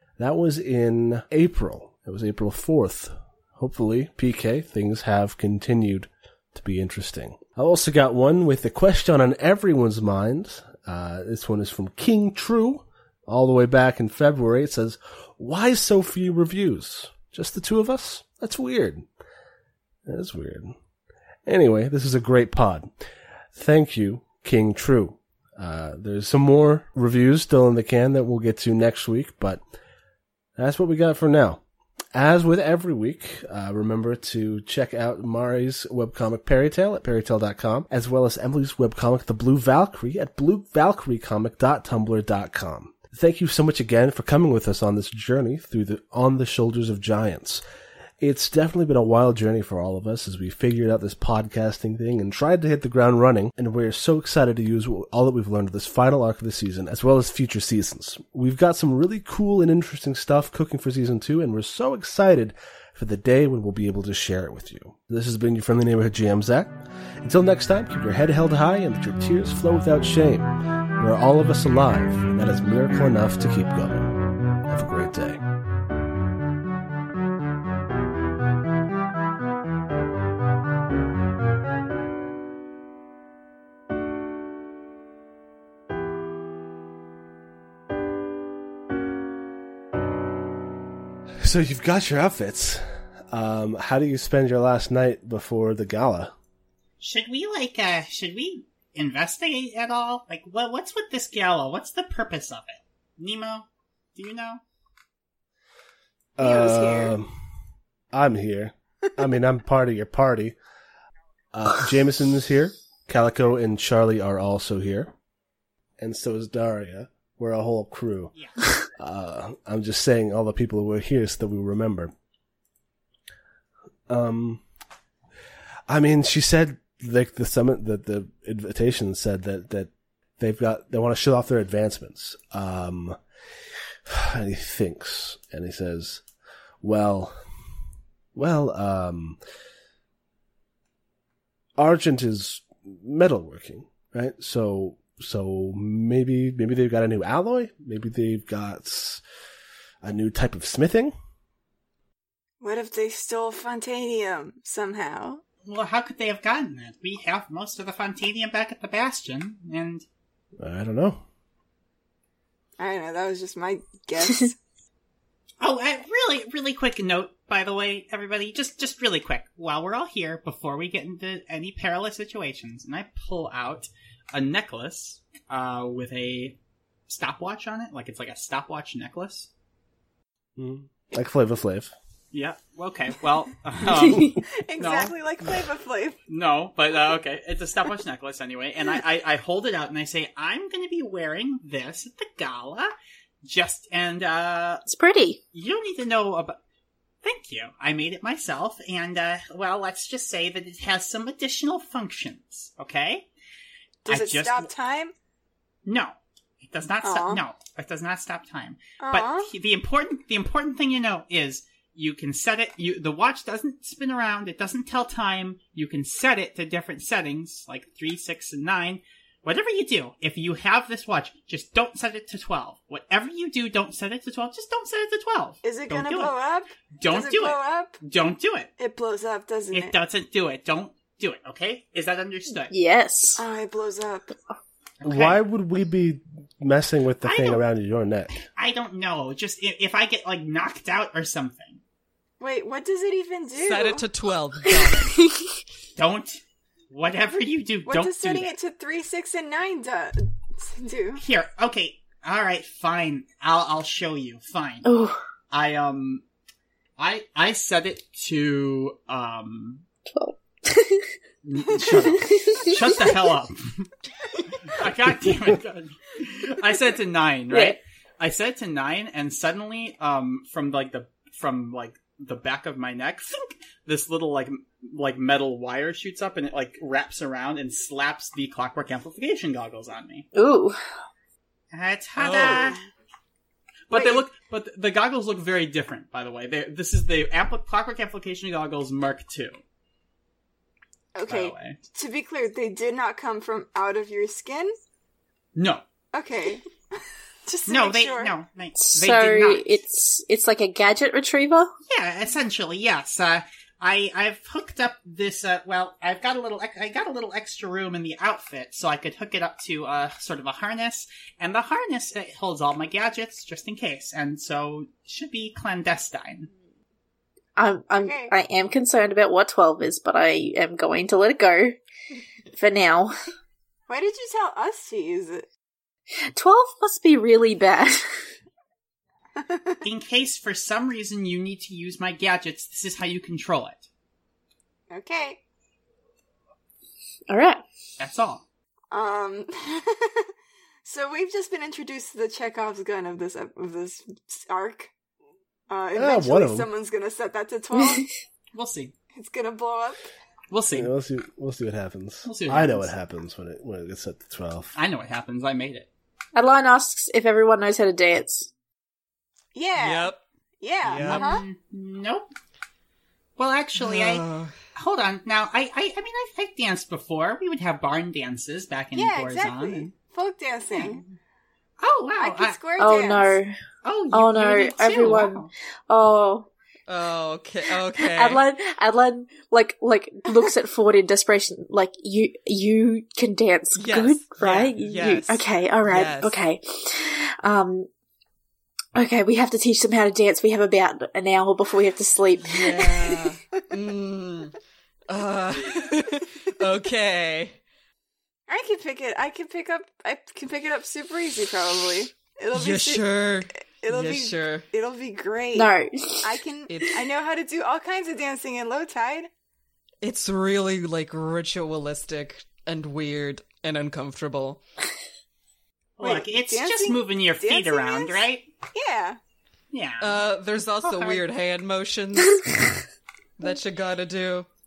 That was in April. It was April 4th. Hopefully, PK, things have continued to be interesting. I also got one with a question on everyone's mind. Uh, this one is from King True, all the way back in February. It says, Why so few reviews? Just the two of us? That's weird. That is weird. Anyway, this is a great pod. Thank you, King True. Uh, there's some more reviews still in the can that we'll get to next week, but that's what we got for now. As with every week, uh, remember to check out Mari's webcomic Perrytale at perrytale.com, as well as Emily's webcomic The Blue Valkyrie at bluevalkyriecomic.tumblr.com. Thank you so much again for coming with us on this journey through the On the Shoulders of Giants. It's definitely been a wild journey for all of us as we figured out this podcasting thing and tried to hit the ground running, and we're so excited to use what- all that we've learned of this final arc of the season as well as future seasons. We've got some really cool and interesting stuff cooking for season two, and we're so excited for the day when we'll be able to share it with you. This has been your friendly neighborhood GM Zach. Until next time, keep your head held high and let your tears flow without shame. We are all of us alive, and that is miracle enough to keep going. Have a great day. So you've got your outfits. Um, how do you spend your last night before the gala? Should we like uh should we investigate at all? Like what what's with this gala? What's the purpose of it? Nemo, do you know? Nemo's here. Um, I'm here. I mean, I'm part of your party. Uh, Jameson is here. Calico and Charlie are also here, and so is Daria. We're a whole crew. Yeah. Uh, I'm just saying all the people who were here so that we remember. Um, I mean, she said like the summit that the invitation said that that they've got they want to show off their advancements. Um, and he thinks and he says, "Well, well, um, Argent is metalworking, right? So." So maybe maybe they've got a new alloy. Maybe they've got a new type of smithing. What if they stole Fontanium somehow? Well, how could they have gotten it? We have most of the Fontanium back at the Bastion, and I don't know. I don't know, that was just my guess. Oh, uh, really, really quick note, by the way, everybody, just just really quick. While we're all here, before we get into any perilous situations, and I pull out a necklace uh, with a stopwatch on it, like it's like a stopwatch necklace. Hmm. Like Flavor Flav. Yeah. Okay. Well, um, Exactly like Flavor Flav. No, but uh, okay, it's a stopwatch necklace anyway, and I, I I hold it out and I say, I'm going to be wearing this at the gala. Just and uh, It's pretty. you don't need to know about. Thank you. I made it myself, and uh, well, let's just say that it has some additional functions. Okay? Does I it just- stop time? No, it does not Aw. stop. No, it does not stop time. Aw. But he- the important the important thing you know is you can set it. You the watch doesn't spin around. It doesn't tell time. You can set it to different settings like three, six, and nine. Whatever you do, if you have this watch, just don't set it to twelve. Whatever you do, don't set it to twelve. Just don't set it to twelve. Is it Don't gonna do blow up? Don't Does it do blow it. up? Don't do it. It blows up, doesn't it? It doesn't do it. Don't do it. Okay? Is that understood? Yes. Oh, it blows up. Okay. Why would we be messing with the I thing don't- around your neck? I don't know. Just i- if I get like knocked out or something, Wait, what does it even do? Set it to 12. Got it. don't. Whatever you do, what don't do does setting that. Oh. it to three, six, and nine do? do? Here, okay, all right, fine. I'll I'll show you. Fine. Oh, I um, I I set it to um. 12. Shut up. Shut the hell up. God damn it. God. I said to nine, right? I said to nine and suddenly, um, from like the, from like the back of my neck, thunk, this little like, m- like metal wire shoots up and it like wraps around and slaps the clockwork amplification goggles on me. Ooh. Uh, ta-da. Oh. But they Wait. look, but the goggles look very different, by the way. They're, this is the ampli- clockwork amplification goggles Mark II, by Okay, the way. to be clear, they did not come from out of your skin. No, Okay, just to no, make they, sure. no, they, they So did not. it's it's like a gadget retriever. Yeah, essentially, yes. Uh, I I've hooked up this. Uh, well, I've got a little. ex- I got a little extra room in the outfit, so I could hook it up to uh, sort of a harness, and the harness it holds all my gadgets just in case, and so should be clandestine. I'm I'm Okay. I am concerned about what twelve is, but I am going to let it go for now. Why did you tell us to use it? Twelve must be really bad. In case for some reason you need to use my gadgets, this is how you control it. Okay. All right. That's all. Um. so we've just been introduced to the Chekhov's gun of this ep- of this arc. Uh, Yeah, Ah, one eventually, of 'em. someone's gonna set that to twelve. We'll see. it's gonna blow up. We'll Yeah, see. we'll see. We'll see what happens. We'll see what I know what happens. happens when it when it gets set to twelve. I know what happens. I made it. Adeline asks if everyone knows how to dance. Yeah. Yep. Yeah. Yep. Uh-huh. Mm, nope. Well, actually, I Uh, Hold on. Now, I, I, I mean, I've, I've danced before. We would have barn dances back in Yeah. Gorzon. Exactly. Folk dancing. Oh, wow. I can I- square Oh dance. no. oh, you, Oh, you no, did too. everyone. Wow. Oh, oh, okay. Okay. Adeline, Adeline, like, like looks at Ford in desperation. Like, you, you can dance Yes, good, yeah, right? You- you- yes, okay, all right, yes. okay. Um, okay, we have to teach them how to dance. We have about an hour before we have to sleep. Yeah. Mm. Uh, okay. I can pick it. I can pick up. I can pick it up super easy. Probably. It'll be. You su- sure? It'll you be. sure? It'll be great. No, I can. It's- I know how to do all kinds of dancing in low tide. It's really like ritualistic and weird and uncomfortable. Look, Wait, it's just dancing- moving your feet dancing around, is? right? Yeah. Yeah. Uh, there's also Alright. weird hand motions that you gotta do.